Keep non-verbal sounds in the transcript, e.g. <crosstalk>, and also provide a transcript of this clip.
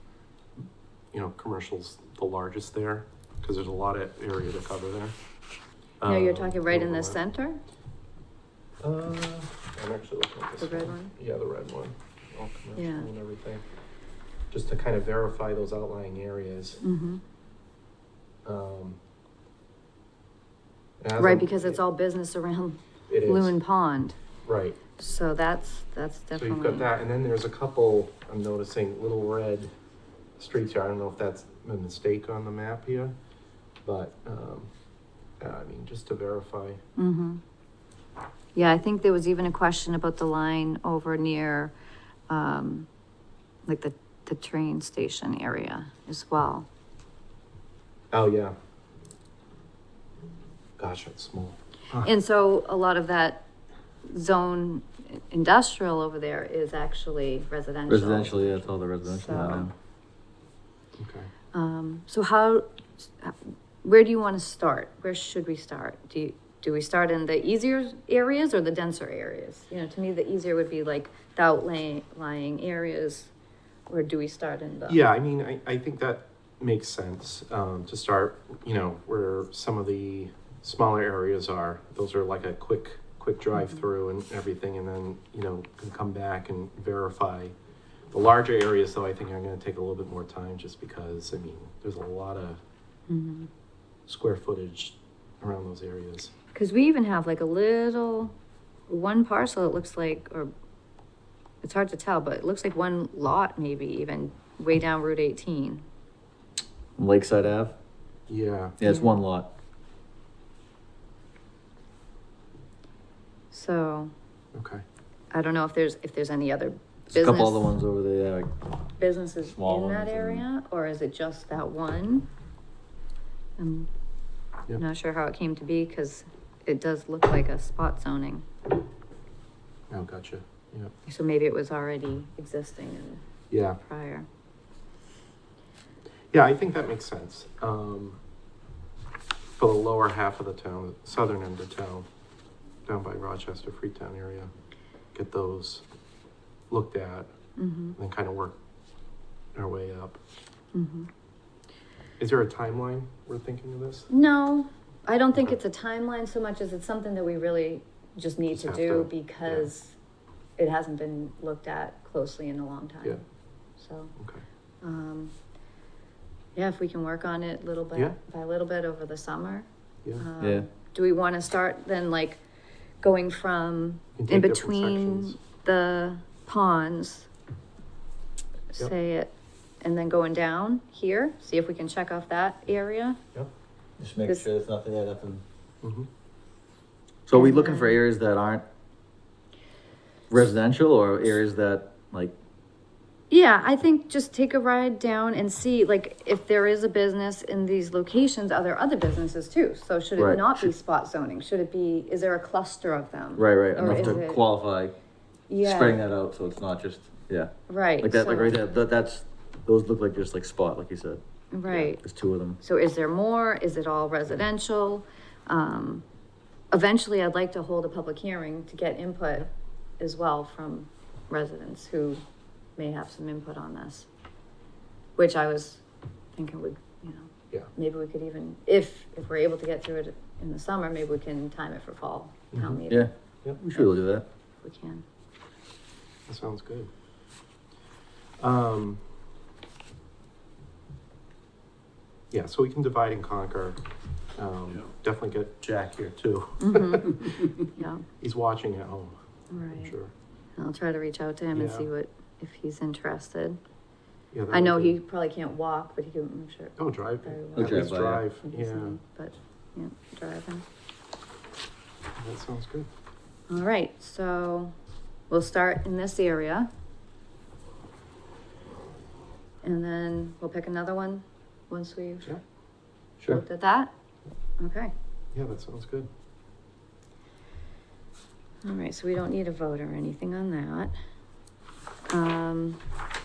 you know, commercial's the largest there, because there's a lot of area to cover there. No, you're Um, talking right in the overlap. center, Uh, I'm actually looking at the this. red one? Yeah, the red one, all commercial Yeah. and everything, just to kind of verify those outlying areas. Mm-hmm. Um, as I'm- Right, because it's all business around It is, Loon Pond, right. so that's, that's So definitely. you've got that, and then there's a couple, I'm noticing, little red streets here. I don't know if that's a mistake on the map here, but, um, yeah, I mean, just to verify. Mm-hmm. Yeah, I think there was even a question about the line over near, um, like the, the train station area as well. Oh, yeah. Gosh, that's small. And so a lot of that zone industrial over there is actually residential. Residential, yeah, it's all the residential So- now. Okay. Um, so how, where do you want to start? Where should we start? Do you, do we start in the easier areas or the denser areas? You know, to me, the easier would be like the outlying areas, or do we start in the? Yeah, I mean, I, I think that makes sense, um, to start, you know, where some of the smaller areas are. Those are like a quick, quick drive-through and everything, and then, you know, can come back and verify. The larger areas, though, I think are gonna take a little bit more time, just because, I mean, there's a lot of Mhm. square footage around those areas. Cause we even have like a little, one parcel, it looks like, or it's hard to tell, but it looks like one lot maybe even way down Route eighteen. Lakeside Ave, Yeah, yeah, it's Yeah. one lot. So okay. I don't know if there's, if there's any other There's a couple Business. other ones over there, like, businesses Small in that ones and- area, or is it just that one? I'm Yeah. not sure how it came to be, cause it does look like a spot zoning, Oh, gotcha. Yeah, so maybe it was already existing in yeah, prior. yeah. I think that makes sense. Um, for the lower half of the town, southern end of town, down by Rochester, Freetown area, get those looked at, and Mm-hmm, then kind of work our way up. mm-hmm. Is there a timeline we're thinking of this? No, I don't think Okay. it's a timeline so much as it's something that we really just need Just to have do to- yeah. because it hasn't been looked at closely in a long time. Yeah. So, Okay. um, yeah, if we can work on it little by, Yeah. by little bit over the summer. Yeah. um, Yeah. Do we want to start then like going from You can take in different between sections. the ponds? Yep. Say it, and then going down here, see if we can check off that area. Just make This- sure there's nothing there, nothing. Mhm. So are we looking for areas that aren't residential or areas that, like, Yeah, I think just take a ride down and see, like, if there is a business in these locations, are there other businesses too? So should it Right. not be spot zoning? Should it be, is there a cluster of them? right, right, Or enough is to it- qualify, Yeah, spreading that out so it's not just, yeah. Right. Like that, like so- right there, that, that's, those look like just like spot, like you said. Right. There's two of them. So is there more? Is it all residential? Um, eventually, I'd like to hold a public hearing to get input as well from residents who may have some input on this. Which I was thinking would, you know. Yeah. Maybe we could even, if, if we're able to get through it in the summer, maybe we can time it for fall town Mhm. meeting. Yeah, Yep. we should be able to do that. If we can. That sounds good. Um, yeah, so we can divide and conquer. Um, Yeah. Definitely get Jack here too. Mhm. Yeah, <laughs> He's watching at home, I'm right. sure. And I'll try to reach out to him and Yeah. see what, if he's interested. Yeah, that I would know be- he probably can't walk, but he can, I'm sure. Oh, drive. very well. He'll At least drive drive. Maybe Yeah, something, But, yeah, driving. that sounds good. All right, so we'll start in this area. And then we'll pick another one once we've Yeah, Sure. looked at that. Okay, yeah, that sounds good. all right, so we don't need a vote or anything on that. Um,